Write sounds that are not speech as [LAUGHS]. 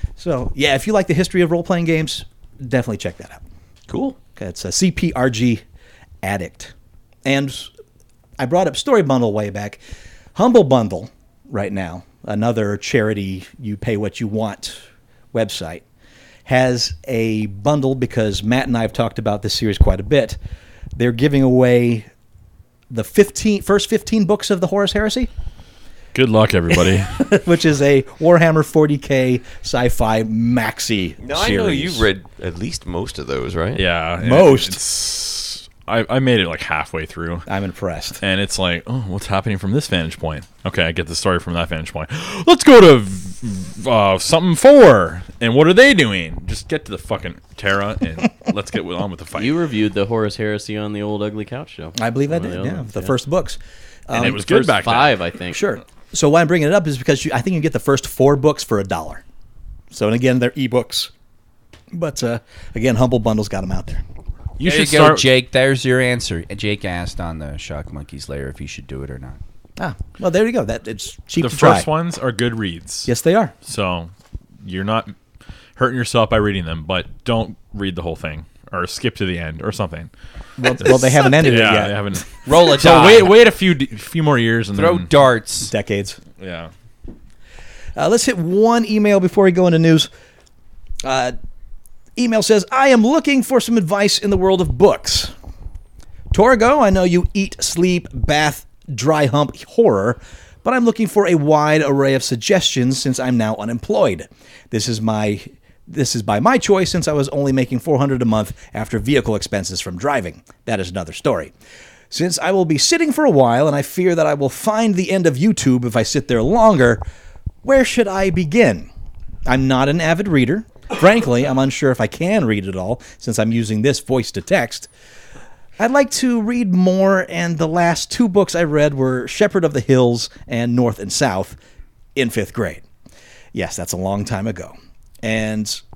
so yeah if you like the history of role playing games definitely check that out Cool. Okay, It's a CPRG addict. And I brought up Story Bundle way back. Humble Bundle, right now, another charity you pay what you want website, has a bundle because Matt and I have talked about this series quite a bit. They're giving away the 15, first 15 books of the Horus Heresy, Good luck, everybody. which is a Warhammer 40K sci fi maxi Now series. I know you've read at least most of those, right? [LAUGHS] yeah, and Most. it's- I, I made it like halfway through. I'm impressed. and it's like, oh, what's happening from this vantage point? Okay, I get the story from that vantage point. [GASPS] Let's go to v- uh, something four, and what are they doing? Just get to the fucking Terra, and let's get on with the fight. You reviewed the Horace Heresy on the old Ugly Couch show. I believe I One of did. the Yeah, old the ones, first books. Um, and it yeah. was good First back then. five, I think. Sure. So why I'm bringing it up is because you, I think you get the first four books for a dollar. So and again, they're ebooks, but uh, again, Humble Bundle's got them out there. You There you should go, start. Jake. There's your answer. Jake asked on the Shock Monkeys layer if you should do it or [LAUGHS] not. Ah, well, there you go. That it's cheap the to try. first ones are good reads. Yes, they are. So you're not hurting yourself by reading them, but don't read the whole thing or skip to the end or something. [LAUGHS] Well, well, they haven't ended yeah, it I yet. haven't. Roll a So die. wait, wait a few d- few more years and Throw then, darts. Decades. Yeah. Uh, let's hit one email before we go into news. Uh, email says, I am looking for some advice in the world of books. Torgo, I know you eat, sleep, bath, dry hump horror, but I'm looking for a wide array of suggestions since I'm now unemployed. This is my this is by my choice since I was only making 400 a month after vehicle expenses from driving. That is another story. Since I will be sitting for a while and I fear that I will find the end of YouTube if I sit there longer, where should I begin? I'm not an avid reader. Frankly, I'm unsure if I can read it all since I'm using this voice to text. I'd like to read more, and the last two books I read were Shepherd of the Hills and North and South in fifth grade. Yes, that's a long time ago. And